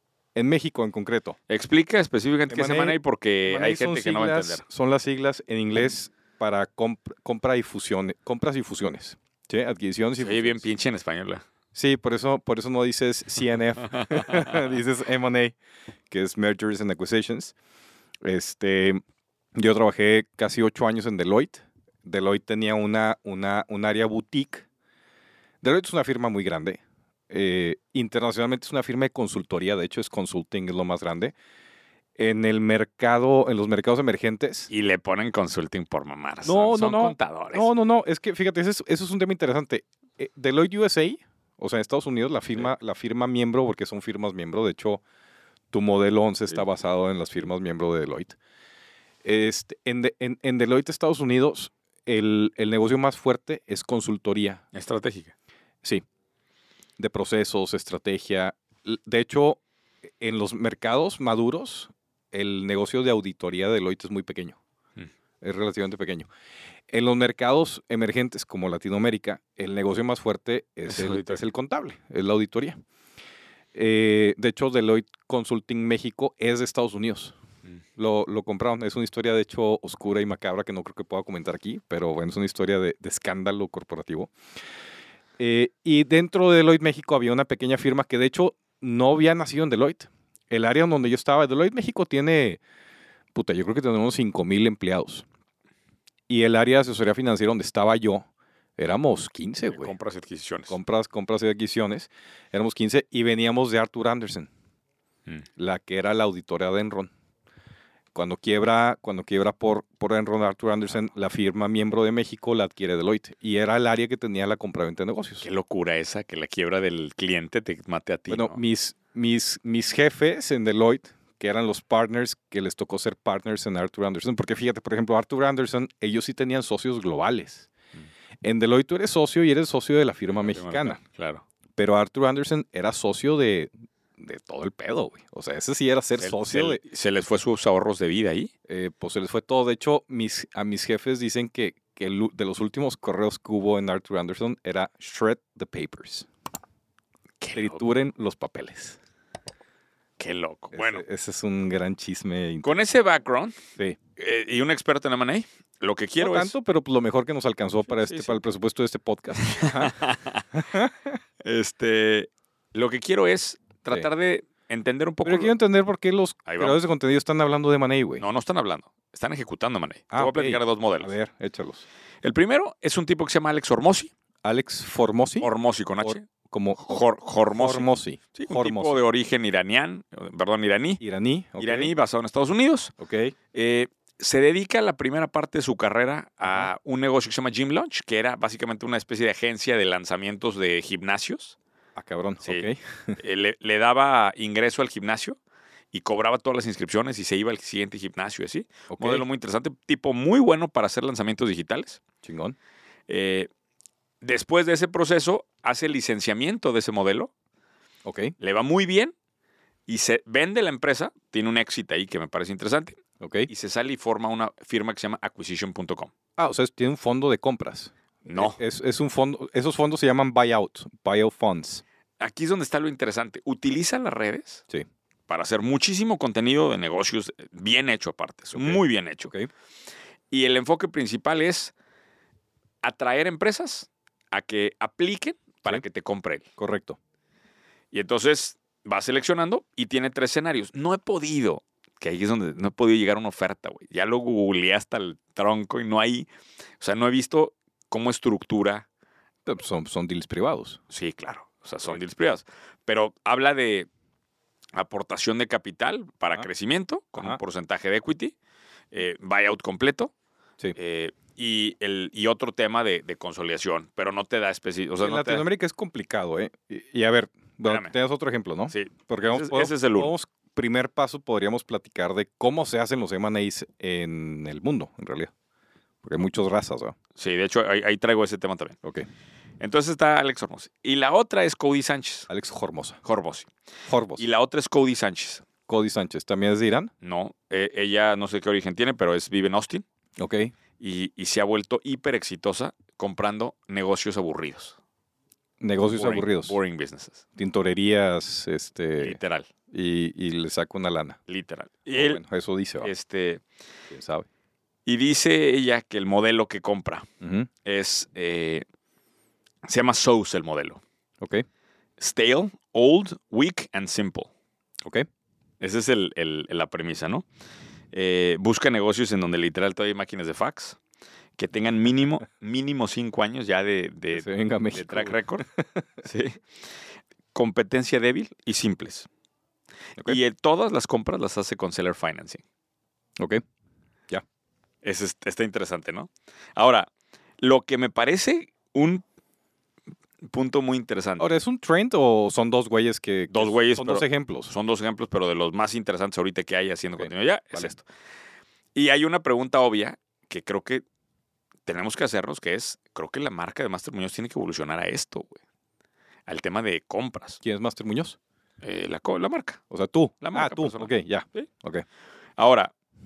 En México en concreto. Explica específicamente qué es M&A M&A porque M&A Eh, hay son gente que no va a siglas- entender. Son las siglas en inglés para comp- compra y fusiones, compras y fusiones. ¿sí? Adquisiciones y Se oye bien fusiones. pinche en español. ¿eh? Sí, por eso, por eso no dices CNF, dices M&A, que es Mergers and Acquisitions. Este, yo trabajé casi ocho años en Deloitte. Deloitte tenía una, una, un área boutique. Deloitte es una firma muy grande. Eh, internacionalmente es una firma de consultoría, de hecho es consulting, es lo más grande. En el mercado, en los mercados emergentes. Y le ponen consulting por mamar. No, son, no, son no. contadores. No, no, no, es que fíjate, ese es- eso es, un tema interesante. Eh, Deloitte USA, o sea, en Estados Unidos, la firma, la firma miembro, porque son firmas miembro, de hecho, tu modelo 11 está Sí. basado en las firmas miembro de Deloitte. Este, en, de- en- en Deloitte, Estados Unidos, el, el negocio más fuerte es consultoría Estratégica. de procesos, estrategia. L- De hecho, en los mercados maduros, el negocio de auditoría de Deloitte es muy pequeño. Mm. es relativamente pequeño. En los mercados emergentes como Latinoamérica, el negocio más fuerte es, Es el, auditoría. es el contable, es la auditoría. Eh, de hecho, Deloitte Consulting México es de Estados Unidos. Mm. Lo, lo compraron. Es una historia, de hecho, oscura y macabra que no creo que pueda comentar aquí, pero bueno, es una historia de, de escándalo corporativo. Eh, y dentro de Deloitte México había una pequeña firma que, de hecho, no había nacido en Deloitte. El área en donde yo estaba, Deloitte México tiene, puta, yo creo que tenemos 5,000 empleados. Y el área de asesoría financiera donde estaba yo, éramos 15, güey Eh, Compras y adquisiciones. compras, compras y adquisiciones. Éramos 15 y veníamos de Arthur Anderson, Mm. la que era la auditora de Enron. Cuando quiebra, cuando quiebra por, por Enron Arthur Anderson, la firma miembro de México la adquiere Deloitte. Y era el área que tenía la compraventa de negocios. Qué locura esa, que la quiebra del cliente te mate a ti. bueno, ¿no? mis, mis, mis jefes en Deloitte, que eran los partners que les tocó ser partners en Arthur Anderson, porque fíjate, por ejemplo, Arthur Anderson, ellos sí tenían socios globales. En Deloitte tú eres socio y eres socio Mm. de la firma mexicana. Claro. Pero Arthur Anderson era socio de, de todo el pedo, güey. O sea, ese sí era ser Se- socio se- de... Se les fue sus ahorros de vida ahí. eh, pues se les fue todo. De hecho, mis, a mis jefes dicen que, que el u- de los últimos correos que hubo en Arthur Anderson era shred the papers. Qué loco. Trituren los papeles. Qué loco. Ese- Bueno, Ese, es un gran chisme. in- con ese background Sí. eh, y un experto en M&A, lo que quiero No es... tanto, pero pues lo mejor que nos alcanzó para, sí, este, sí. para el presupuesto de este podcast. Este, lo que quiero es tratar de entender un poco. pero lo- quiero entender por qué los Ahí creadores de contenido están hablando de Money, güey. No, no están hablando. Están ejecutando, Mané. Te Ah, voy a ok. platicar de dos A modelos. ver, échalos. El primero es un tipo que se llama Alex Hormozzi. Alex Formosi, Hormozzi con H. como Hor- Hormozzi. Hormosi. Sí, un tipo Hormozzi. de origen iranián, perdón, iraní. Iraní. ok, Iraní basado en Estados Unidos. Ok. Eh, se dedica la primera parte de su carrera a un negocio que se llama Gym Launch, que era básicamente una especie de agencia de lanzamientos de gimnasios. Ah, cabrón. Sí. ok. eh, le, le daba ingreso al gimnasio y cobraba todas las inscripciones y se iba al siguiente gimnasio, y así. ok, Modelo muy interesante, tipo muy bueno para hacer lanzamientos digitales. Chingón. Eh, después de ese proceso, hace licenciamiento de ese modelo, Ok. le va muy bien y se vende la empresa, tiene un éxito ahí que me parece interesante, Ok. y se sale y forma una firma que se llama acquisition.com. Ah, o sea, es- tiene un fondo de compras. No, Eh, Es, es un fondo, esos fondos se llaman buyout, buyout funds. aquí es donde está lo interesante. Utiliza las redes Sí. para hacer muchísimo contenido de negocios eh, bien hecho aparte, es Ok. muy bien hecho. Ok. Y el enfoque principal es atraer empresas a que apliquen para Sí. que te compren. Correcto. Y entonces va seleccionando y tiene tres escenarios. No he podido, que ahí es donde no he podido llegar a una oferta, güey. Ya lo googleé hasta el tronco y no hay, o sea, no he visto cómo estructura. Pero, pues, Son, son deals privados. Sí, claro, o sea, son deals privados. Pero habla de aportación de capital para Ajá. crecimiento con un Ajá. porcentaje de equity, eh, buyout completo, Sí. eh, y, el, y otro tema de, de consolidación, pero no te da específico. O sea, en no te da- Latinoamérica es complicado, ¿eh? Y, y a ver, bueno, Espérame. tienes otro ejemplo, ¿no? Sí, Porque Ese vamos, es- ese es el uno. podemos- primer paso podríamos platicar de cómo se hacen los M&As en el mundo, en realidad. Porque hay muchas razas, ¿no? sí, de hecho ahí, ahí traigo ese tema también. Ok. Entonces está Alex Hormozzi. Y la otra es Cody Sánchez. Alex Hormosa. Hormozzi. Hormos. Y la otra es Cody Sánchez. Cody Sánchez, ¿también es de Irán? No, eh, ella no sé qué origen tiene, pero es, vive en Austin Ok. y, y se ha vuelto hiper exitosa comprando negocios aburridos. Negocios Boring- aburridos. Boring businesses. Tintorerías, este... Literal, y, y le saca una lana. literal. Y Pero él, bueno, eso dice, va, este, quién sabe. y dice ella que el modelo que compra Ujú, es, eh, se llama Sous el modelo. Ok, Stale, old, weak and simple. ok. Esa es el- el- la premisa, ¿no? Eh, busca negocios en donde literal todavía hay máquinas de fax que tengan mínimo, mínimo cinco años ya de, de- Que se venga a de México. track güey. record. Sí. Competencia débil y simples. Ok. Y eh, todas las compras las hace con seller financing. Ok, Eso es- está interesante, ¿no? Ahora, lo que me parece un punto muy interesante. Ahora, ¿es un trend o son dos güeyes que... que Dos güeyes, Son dos pero- ejemplos. Son dos ejemplos, pero de los más interesantes ahorita que hay haciendo Ok, contenido ya es vale. esto. Y hay una pregunta obvia que creo que tenemos que hacernos, que es, creo que la marca de Master Muñoz tiene que evolucionar a esto, güey. Al tema de compras. ¿Quién es Master Muñoz? Eh, la, co- la marca. O sea, tú. La marca ah, tú. personal. Ok, ya. Sí. Ok. Ahora,